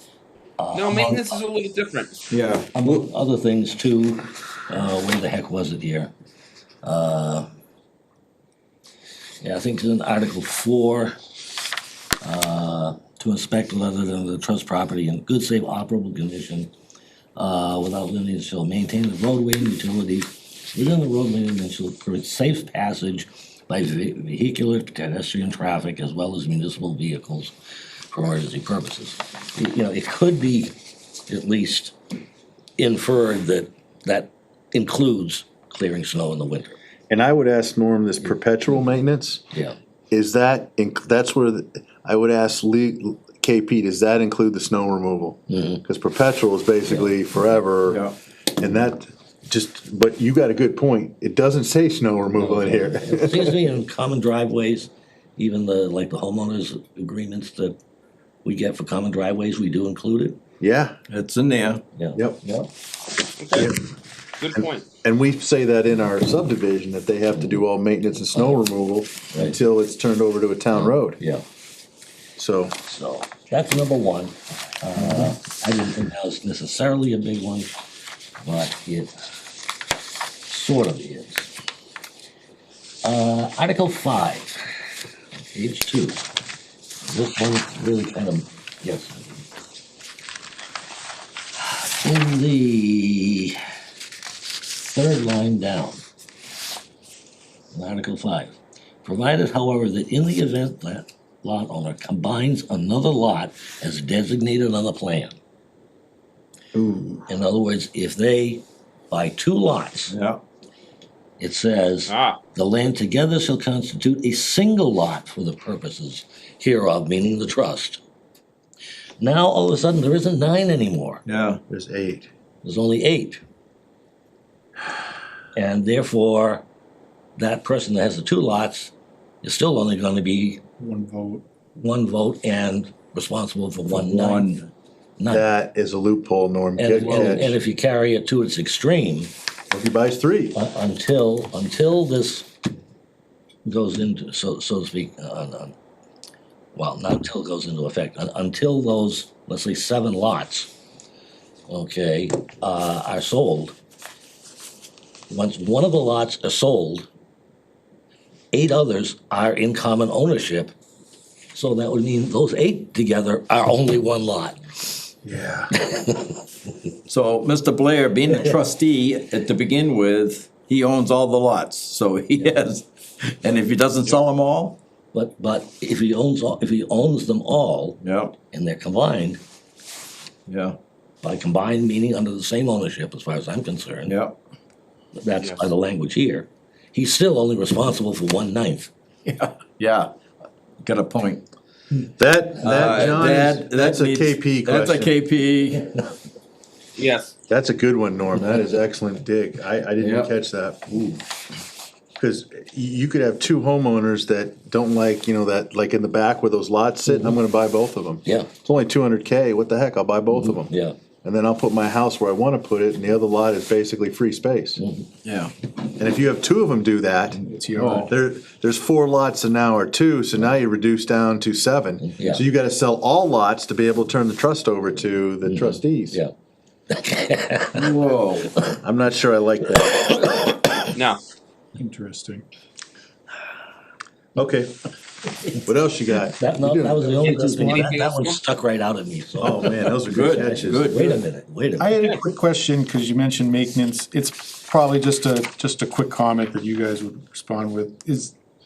uh, No, among- maintenance is a little different. Yeah, Among other things too, uh, where the heck was it here? Uh, Yeah, I think it's in Article four, uh, to inspect whether the trust property in good, safe, operable condition, uh, without lineage shall maintain the roadway and utility within the roadway and shall permit safe passage by ve- vehicular, pedestrian traffic as well as municipal vehicles for emergency purposes. You- You know, it could be at least inferred that that includes clearing snow in the winter. And I would ask Norm, this perpetual maintenance, Yeah. is that, inc- that's where, the- I would ask Lee, KP, does that include the snow removal? Mm-hmm. Cause perpetual is basically yeah. forever, and that, just, but you got a good point, it doesn't say snow removal in here. It seems to me in common driveways, even the, like the homeowners agreements that we get for common driveways, we do include it. Yeah, It's in there. Yeah. Yep. Yeah. Okay, good point. and we say that in our subdivision, that they have to do all maintenance and snow removal Right. until it's turned over to a town road, Yeah, so. so that's number one. Uh, I didn't think that was necessarily a big one, but it sort of is. Uh, Article five, page two. This one really kind of, yes. In the third line down, in Article five, provided however that in the event that lot owner combines another lot as designated on the plan. In other words, if they buy two lots, Yeah. it says. Ah, The land together shall constitute a single lot for the purposes hereof, meaning the trust. Now, all of a sudden, there isn't nine anymore, Yeah. There's eight. there's only eight. And therefore, that person that has the two lots is still only gonna be One vote. one vote and responsible for one ninth. One. ninth. That is a loophole, Norm, And, good and and catch, if you carry it to its extreme, if he buys three. Uh, until, until this goes into, so, so to speak, uh, uh, well, not until it goes into effect, un- until those, let's say, seven lots, okay, uh, are sold. Once one of the lots is sold, eight others are in common ownership. So that would mean those eight together are only one lot. Yeah. So Mr. Blair, being a trustee at to begin with, he owns all the lots, so he has, and if he doesn't sell them all, But, but if he owns, all if he owns them all yeah, and they're combined, yeah, by combined meaning under the same ownership, as far as I'm concerned. yeah. That's by the language here. He's still only responsible for one ninth. Yeah, yeah, got a point. That, Uh, that, John, that- is- that that's a needs- KP That's a question. KP, yes. That's a good one, Norm. That is excellent dig. I, I didn't even Yeah. catch that. Cause y- you could have two homeowners that don't like, you know, that, like in the back where those lots sit, Mm-hmm. I'm gonna buy both of them. Yeah. It's only two hundred K. What the heck? I'll buy both of Mm-hmm. them. Yeah. And then I'll put my house where I wanna put it and the other lot is basically free space. Mm-hmm. And yeah. if you have two of them do that, Oh. there, there's four lots an hour too, so now you reduce down to seven. Yeah. So you gotta sell all lots to be able to turn the trust over to the trustees. Mm-hmm. Yeah. Whoa, I'm not sure I like that. No. Interesting. Okay. What else you got? That, no, that was the only two Anything things. That, else, that one Mark? stuck right out at me, so. Oh, man, those are good Good, catches. good. Wait a minute, wait a I minute. had a quick question, because you mentioned maintenance, it's probably just a, just a quick comment that you guys would respond with, is,